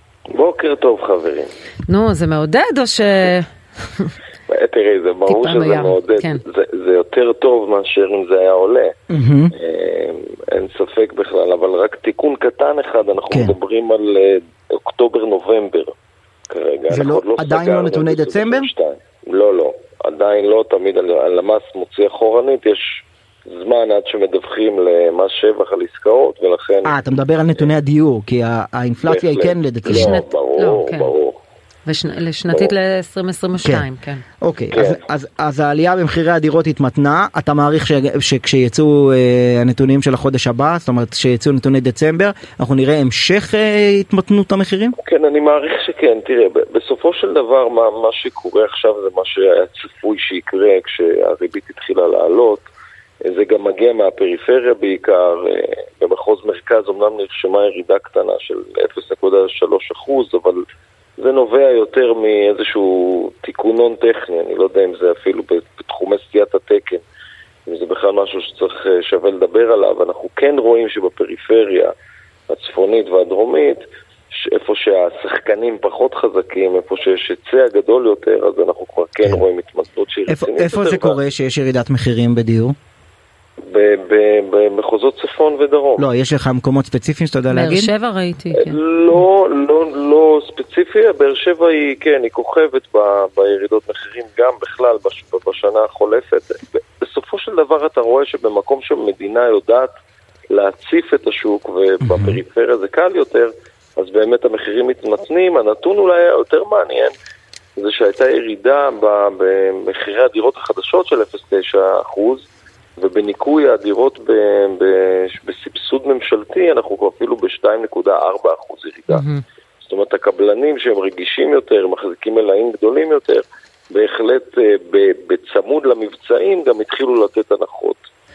בוקר טוב חברים. נו, זה מעודד או ש... תראי, זה ברור שזה מים. מעודד, כן. זה, זה יותר טוב מאשר אם זה היה עולה, mm-hmm. אין ספק בכלל, אבל רק תיקון קטן אחד, אנחנו כן. מדברים על אה, אוקטובר-נובמבר כרגע. זה לא, לא עדיין לא נתוני דצמבר? לא, לא, עדיין לא, תמיד הלמ"ס מוציא אחורנית, יש זמן עד שמדווחים למס שבח על עסקאות, ולכן... אה, אתה מדבר על נתוני הדיור, כי האינפלציה היא כן לדצמבר. לא, ברור, לא, כן. ברור. לשנתית ל-2022, כן. כן. אוקיי, כן. אז, אז, אז העלייה במחירי הדירות התמתנה, אתה מעריך ש, שכשיצאו אה, הנתונים של החודש הבא, זאת אומרת כשיצאו נתוני דצמבר, אנחנו נראה המשך אה, התמתנות המחירים? כן, אני מעריך שכן. תראה, בסופו של דבר מה, מה שקורה עכשיו זה מה שהיה צפוי שיקרה כשהריבית התחילה לעלות. זה גם מגיע מהפריפריה בעיקר, אה, במחוז מרכז אמנם נרשמה ירידה קטנה של 0.3%, אבל זה נובע יותר מאיזשהו תיקונון טכני, אני לא יודע אם זה אפילו בתחומי סטיית התקן, אם זה בכלל משהו שצריך אה, שווה לדבר עליו. אנחנו כן רואים שבפריפריה הצפונית והדרומית, איפה שהשחקנים פחות חזקים, איפה שיש היצע גדול יותר, אז אנחנו כבר כן, כן. רואים התמקדות שהיא רצינית. איפה זה קורה שיש ירידת מחירים בדיור? במחוזות צפון ודרום. לא, יש לך מקומות ספציפיים שאתה יודע להגיד? באר שבע ראיתי, כן. לא, לא, לא ספציפי, באר שבע היא, כן, היא כוכבת ב, בירידות מחירים גם בכלל בש, בשנה החולפת. בסופו של דבר אתה רואה שבמקום שמדינה יודעת להציף את השוק ובפריפריה זה קל יותר, אז באמת המחירים מתמתנים. הנתון אולי היותר מעניין זה שהייתה ירידה במחירי הדירות החדשות של 0.9 אחוז. ובניקוי הדירות ב, ב, בסבסוד ממשלתי אנחנו כבר אפילו ב-2.4% ירידה. Mm-hmm. זאת אומרת, הקבלנים שהם רגישים יותר, מחזיקים מלאים גדולים יותר, בהחלט אה, בצמוד למבצעים גם התחילו לתת הנחות.